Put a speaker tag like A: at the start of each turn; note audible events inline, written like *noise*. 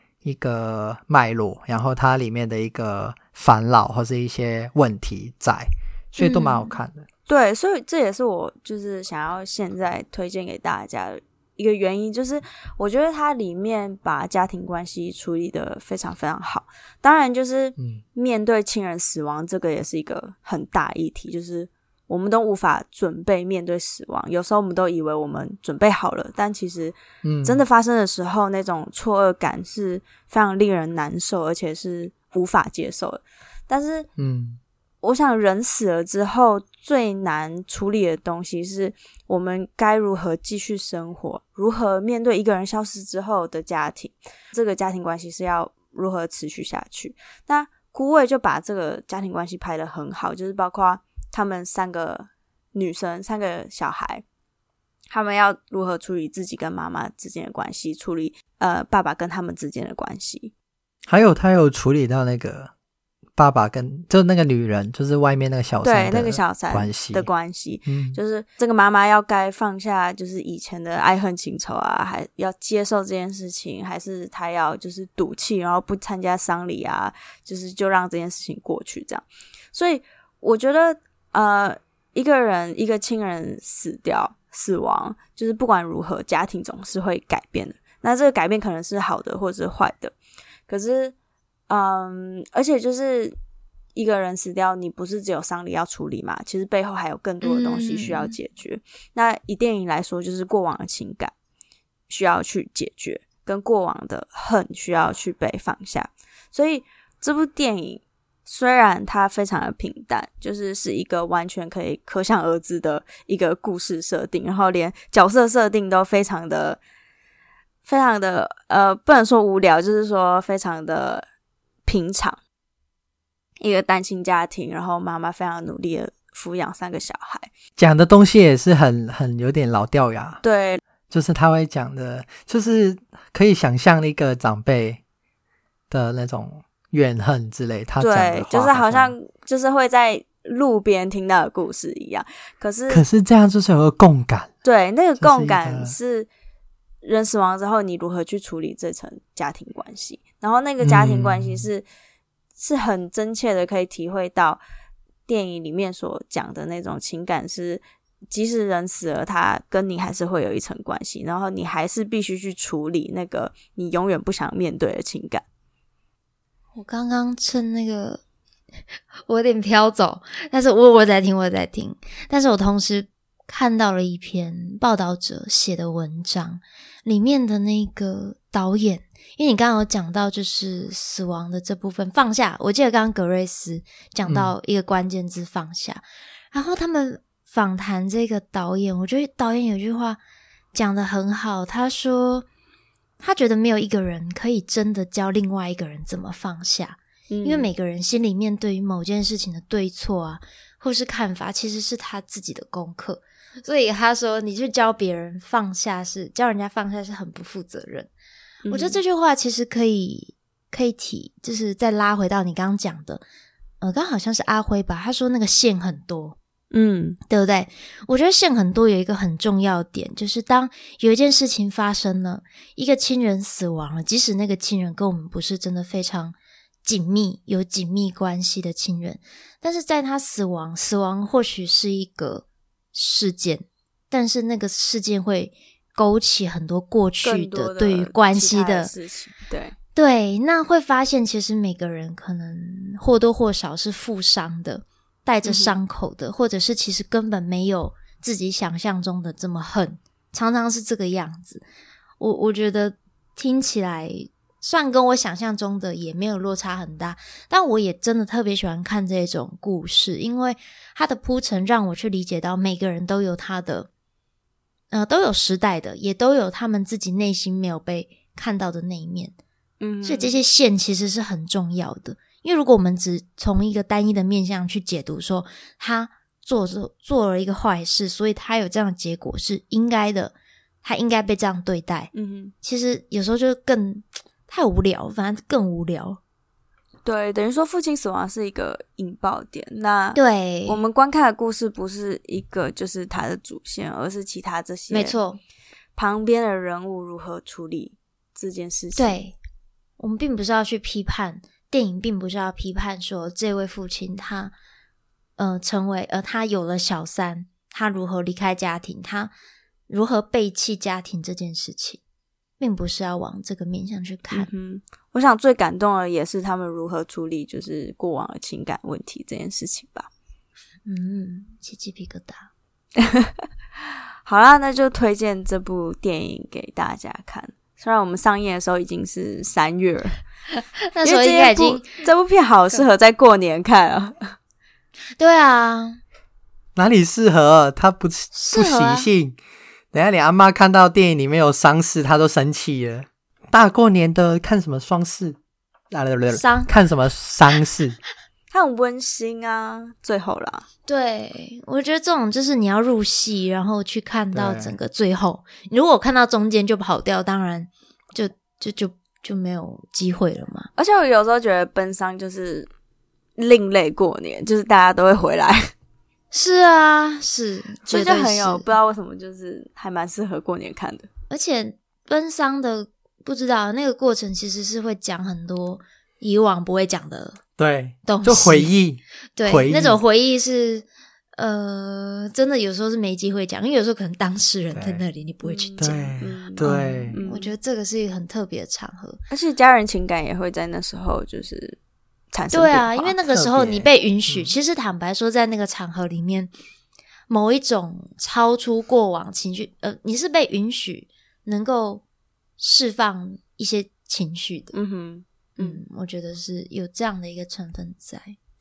A: 一个脉络，然后它里面的一个烦恼或是一些问题在，所以都
B: 嗯
A: 蛮好看的。
B: 对，所以这也是我就是想要现在推荐给大家的一个原因，就是我觉得它里面把家庭关系处理的非常非常好。当然，就是
A: 嗯
B: 面对亲人死亡，这个也是一个很大议题，就是我们都无法准备面对死亡。有时候我们都以为我们准备好了，但其实
A: 嗯，
B: 真的发生的时候，那种错愕感是非常令人难受，而且是无法接受的。但是
A: 嗯，
B: 我想人死了之后最难处理的东西是我们该如何继续生活，如何面对一个人消失之后的家庭，这个家庭关系是要如何持续下去。那枯味就把这个家庭关系拍得很好，就是包括他们三个女生、三个小孩，他们要如何处理自己跟妈妈之间的关系，处理呃爸爸跟他们之间的关系。
A: 还有他有处理到那个爸爸跟就那个女人，就是外面那个小三
B: 对，
A: 的
B: 那个小三
A: 关系
B: 的关系，
A: 嗯，
B: 就是这个妈妈要该放下，就是以前的爱恨情仇啊，还要接受这件事情，还是她要就是赌气，然后不参加丧礼啊，就是就让这件事情过去这样。所以我觉得，呃，一个人一个亲人死掉、死亡，就是不管如何，家庭总是会改变的。那这个改变可能是好的或者是坏的，可是，嗯，而且就是一个人死掉，你不是只有丧礼要处理嘛？其实背后还有更多的东西需要解决。那以电影来说，就是过往的情感需要去解决，跟过往的恨需要去被放下。所以这部电影虽然它非常的平淡，就是是一个完全可以可想而知的一个故事设定，然后连角色设定都非常的非常的呃，不能说无聊，就是说非常的平常。一个单亲家庭，然后妈妈非常努力的抚养三个小孩，
A: 讲的东西也是很很有点老掉牙，
B: 对
A: 就是他会讲的，就是可以想象一个长辈的那种怨恨之类，他讲的
B: 对，
A: 话
B: 就是好像就是会在路边听到的故事一样。可是
A: 可是这样就是有个共感，
B: 对那个
A: 这是
B: 共
A: 一个
B: 感是人死亡之后，你如何去处理这层家庭关系？然后那个家庭关系
A: 嗯
B: 是、是很真切的，可以体会到电影里面所讲的那种情感是。即使人死了，他跟你还是会有一层关系，然后你还是必须去处理那个你永远不想面对的情感。
C: 我刚刚趁那个我有点飘走，但是我我在听我在听，但是我同时看到了一篇报道者写的文章，里面的那个导演，因为你刚刚有讲到就是死亡的这部分放下，我记得刚刚格瑞斯讲到一个关键字放下，然后他们访谈这个导演，我觉得导演有句话讲的很好，他说他觉得没有一个人可以真的教另外一个人怎么放下，
B: 因
C: 因为每个人心里面对于某件事情的对错啊，或是看法，其实是他自己的功课。所以他说，你去教别人放下是教人家放下是很不负责任。我觉得这句话其实可以可以提，就是再拉回到你刚刚讲的，呃，刚好像是阿辉吧，他说那个线很多，
B: 嗯
C: 对不对？我觉得线很多有一个很重要的点，就是当有一件事情发生了，一个亲人死亡了，即使那个亲人跟我们不是真的非常紧密、有紧密关系的亲人，但是在他死亡，死亡或许是一个事件，但是那个事件会勾起很多过去
B: 更多的
C: 对于关
B: 其
C: 系
B: 他
C: 的
B: 事情，对，
C: 对，那会发现其实每个人可能或多或少是负伤的，带着
B: 嗯哼
C: 伤口的，或者是其实根本没有自己想象中的这么恨，常常是这个样子。我我觉得听起来算跟我想象中的也没有落差很大，但我也真的特别喜欢看这种故事，因为它的铺陈让我去理解到每个人都有他的，呃，都有时代的，也都有他们自己内心没有被看到的那一面。
B: 嗯，
C: 所以这些线其实是很重要的，因为如果我们只从一个单一的面向去解读说他做做做了一个坏事，所以他有这样的结果是应该的，他应该被这样对待，
B: 嗯
C: 其实有时候就更太无聊，反正更无聊。
B: 哼，对，等于说父亲死亡是一个引爆点。那
C: 对
B: 我们观看的故事不是一个就是他的主线，而是其他这些
C: 没错，
B: 旁边的人物如何处理这件事情。，
C: 对，我们并不是要去批判电影，并不是要批判说这位父亲他，呃，成为呃，他有了小三，他如何离开家庭，他如何背弃家庭这件事情，并不是要往这个面向去看。
B: 嗯哼，我想最感动的也是他们如何处理就是过往的情感问题这件事情吧。
C: 嗯，起鸡皮疙瘩。
B: 好啦，那就推荐这部电影给大家看。虽然我们上映的时候已经是三月了，
C: 那时
B: 因
C: 候
B: 为
C: 应
B: 这
C: 该
B: 一
C: 已经
B: 部这部片好适合在过年看
C: *laughs*
B: 啊。
C: 对啊，
A: 哪里适合？他不
C: 适
A: 不
C: 合啊
A: 喜庆。等一下你阿妈看到电影里面有丧事，她都生气了。大过年的看什么双事？啊，对对对，
C: 伤
A: 看什么丧
B: *laughs*
A: 事？
B: 它很温馨啊，最后啦，
C: 对，我觉得这种就是你要入戏，然后去看到
A: 对
C: 整个最后。如果看到中间就跑掉，当然就就就就没有机会了嘛。
B: 而且我有时候觉得奔丧就是另类过年，就是大家都会
C: *laughs*
B: 回来，
C: 是啊，是，
B: 所以
C: 绝
B: 就
C: 对
B: 很有
C: 是
B: 不知道为什么，就是还蛮适合过年看的。
C: 而且奔丧的不知道那个过程其实是会讲很多以往不会讲的
A: 对，
B: 哦
C: 东西，
A: 就回忆。回
C: 对
A: 忆
C: 那种回忆是。呃，真的有时候是没机会讲，因为有时候可能当事人在
A: 对
C: 那里，你不会去
A: 对
C: 讲。
B: 嗯
A: 对，
B: 嗯
C: 我觉得这个是一个很特别的场合。
B: 而且家人情感也会在那时候就是产生
C: 对
B: 变
C: 啊，
B: 化
C: 因为那个时候
A: 特别
C: 你被允许，
A: 嗯
C: 其实坦白说，在那个场合里面，某一种超出过往情绪，呃，你是被允许能够释放一些情绪的。
B: 嗯哼，
C: 嗯，我觉得是有这样的一个成分在。